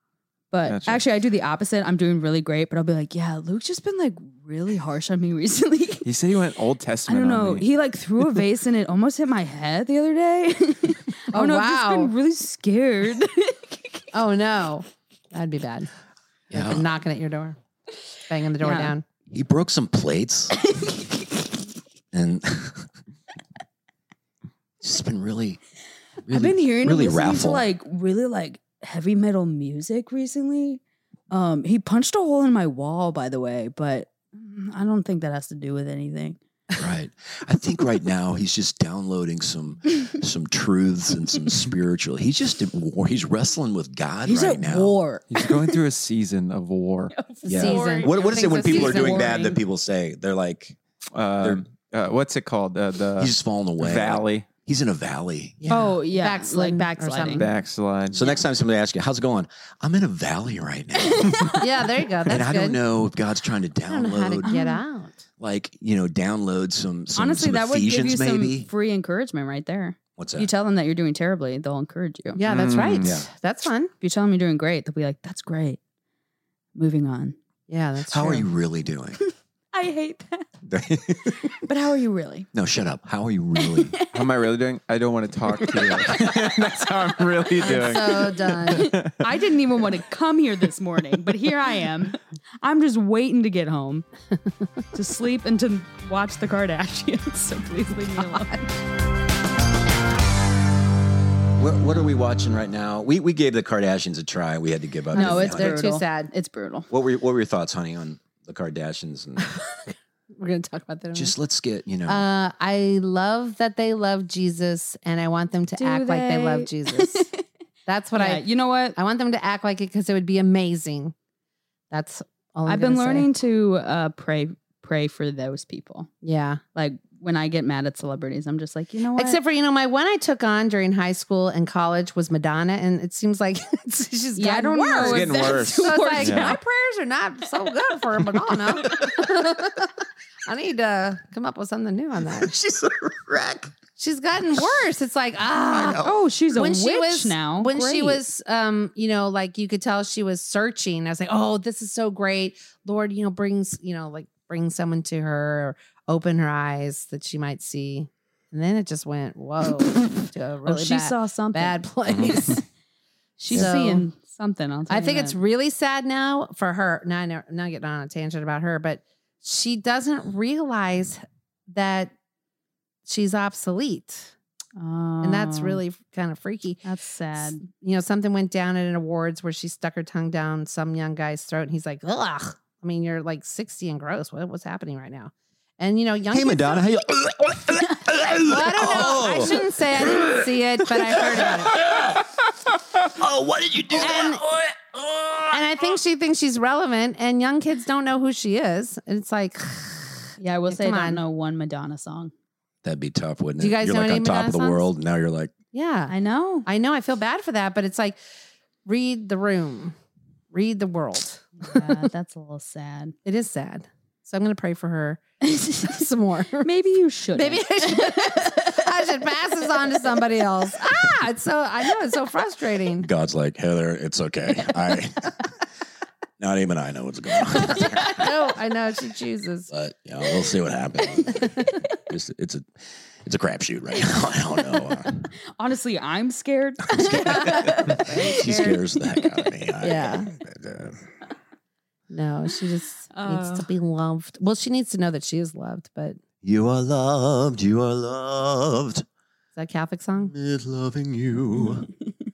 But Gotcha. actually, I do the opposite. I'm doing really great, but I'll be like, yeah, Luke's just been like really harsh on me recently. He said he went Old I Testament. don't know. On me. He like threw a vase and it almost hit my head the other day. I Oh, don't know. I've just wow. been really scared. Oh no, that'd be bad. Yeah. Like, knocking at your door, banging the door Yeah. down. He broke some plates. and it's been really, really I've been hearing really him listening raffle. to like really like heavy metal music recently. Um, he punched a hole in my wall, by the way, but mm, I don't think that has to do with anything. Right. I think right now he's just downloading some some truths and some spiritual. He's just at war. He's wrestling with God He's right at now. war. He's going through a season of war. Yeah. Season. What, what is it when Everything's a people are season. doing bad warning. that people say? They're like, Um, uh, what's it called? Uh, the he's just falling away. valley. He's in a valley. Yeah. Oh yeah, Backsli- Hmm? backsliding. Backslide. So next time somebody asks you, how's it going? I'm in a valley right now. yeah, there you go. That's and I good. don't know if God's trying to I don't know how to download, get out. like, you know, download some, some, Honestly, some that would give you Ephesians maybe. some free encouragement right there. What's You that? tell them that you're doing terribly, they'll encourage you. Yeah, that's Mm, right. yeah. That's fun. If you tell them you're doing great, they'll be like, "That's great." Moving on. Yeah, that's How true. are you really doing? I hate that. But how are you really? no, shut up. How are you really? How am I really doing? I don't want to talk to you. That's how I'm really doing. So done. I didn't even want to come here this morning, but here I am. I'm just waiting to get home, to sleep, and to watch the Kardashians. So please leave me alone. what, what are we watching right now? We, we gave the Kardashians a try. We had to give up. No, didn't we, it's honey? They're too brutal. sad. It's brutal. What were, your- what were your thoughts, honey, on the Kardashians? And We're gonna talk about that. in a just let's get, you know. Uh, I love that they love Jesus, and I want them to Do act like they love they? Jesus. That's what yeah, I you know what? I want them to act like it because it would be amazing. That's all i I've been learning to uh, pray pray for those people. Yeah, Like when I get mad at celebrities, I'm just like, you know what? except for you know, my one I took on during high school and college was Madonna, and it seems like it's, she's yeah, I don't gotten worse. know. It's if getting that's worse. So it's worked like Yeah. my prayers are not so good for Madonna. I need to come up with something new on that. She's a wreck. She's gotten worse. It's like ah, Oh, she's a when witch she was now. when Great. she was um you know like you could tell she was searching i was like oh this is so great lord you know brings you know like bring someone to her or open her eyes that she might see and then it just went whoa to a really oh, she bad, saw something. Uh-huh. bad place She's So- seeing something. I'll tell i you think that. it's really sad now for her now i know not getting on a tangent about her but she doesn't realize that she's obsolete and that's Oh, really kind of freaky that's sad. you know, something went down at an awards where she stuck her tongue down some young guy's throat, and he's like, "Ugh." I mean, you're like 60 and gross. What, what's happening right now? And you know, young. Hey, kids- Madonna, how you? Well, I don't know. I shouldn't say I didn't see it, but I heard about it. Oh, what did you do? And, and I think she thinks she's relevant, and young kids don't know who she is. And it's like, Yeah, I will Yeah, say I come don't on. know one Madonna song. That'd be tough, wouldn't it? Do you guys are know like any on top of the Madonna songs? world. Now you're like, yeah, I know. I know. I feel bad for that, but it's like, read the room, read the world. Yeah, that's a little sad. It is sad. So I'm going to pray for her some more. Maybe you should. Maybe I should, I should pass this on to somebody else. Ah, it's so I know it's so frustrating. God's like, Heather, it's okay. I, not even I know what's going on. no, I know she chooses. but you know, we'll see what happens. It's, it's a, it's a crapshoot right now. I don't know. Uh, Honestly, I'm scared. she scares the heck out of me. I- Yeah. uh, No, she just Oh. needs to be loved. Well, she needs to know that she is loved. But is you are loved. You are loved. that a Catholic song? It's loving you.